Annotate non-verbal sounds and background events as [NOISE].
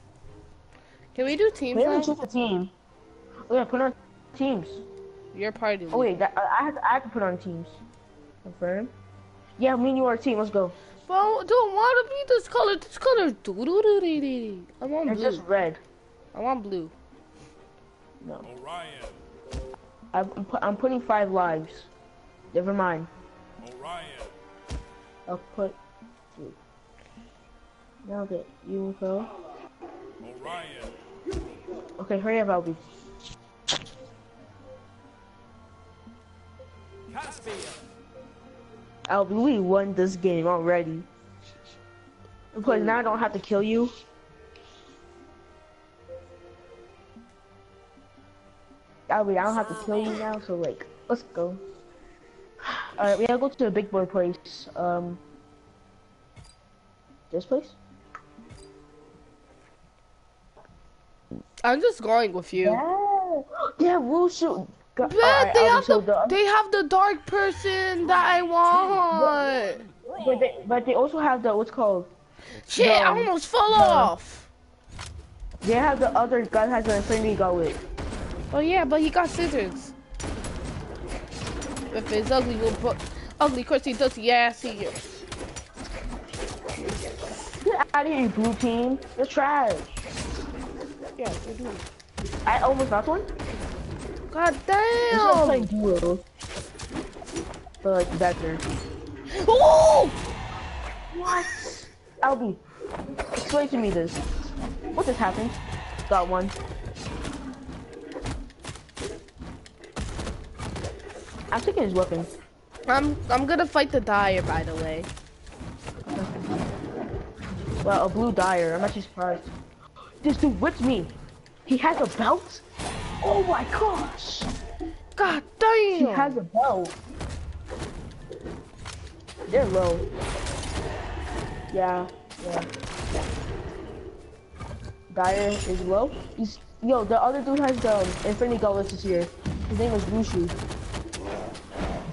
Can we do teams We haven't now? choose a team. Oh yeah, put on teams. Your party. Oh wait, that, I, I have to, I have to put on teams. Confirm. Yeah, me and you are a team. Let's go. But I don't want to be this color. This color. doo-doo-doo-dee-dee. I want It's blue. just red. I want blue. No, Orion. I'm I'm, pu- I'm putting five lives. Never mind. Orion. I'll put. Three. Now that you go. Orion. Okay, hurry up, Albie. Caspian. Albie, we won this game already. Because now I don't have to kill you. Albie, I don't have to kill you now, so like, let's go. Alright, we gotta go to the big boy place. Um, this place? I'm just going with you. Yeah, yeah we'll shoot. But alright, they have the, they have the dark person that I want. but they, but they also have the what's called. Shit, I Um, almost fell the- off. They have the other gun has an infinity gun with. Oh yeah, but he got scissors. If it's ugly, we'll put ugly Chrissy dusty ass here. Get out of here, blue team. You're trash. Yeah. I almost got one. God We should play damn! duo. But like better. Ooh! [GASPS] What? Albie, explain to me this. What just happened? Got one. I'm taking his weapon. I'm I'm gonna fight the dyer, by the way. Well, a blue dyer. I'm actually surprised. This dude with me. He has a belt? Oh my gosh! God damn! He has a belt. They're low. Yeah, yeah. Dyer is low. He's yo. The other dude has the um, Infinity Gauntlet this year. His name is Wushu.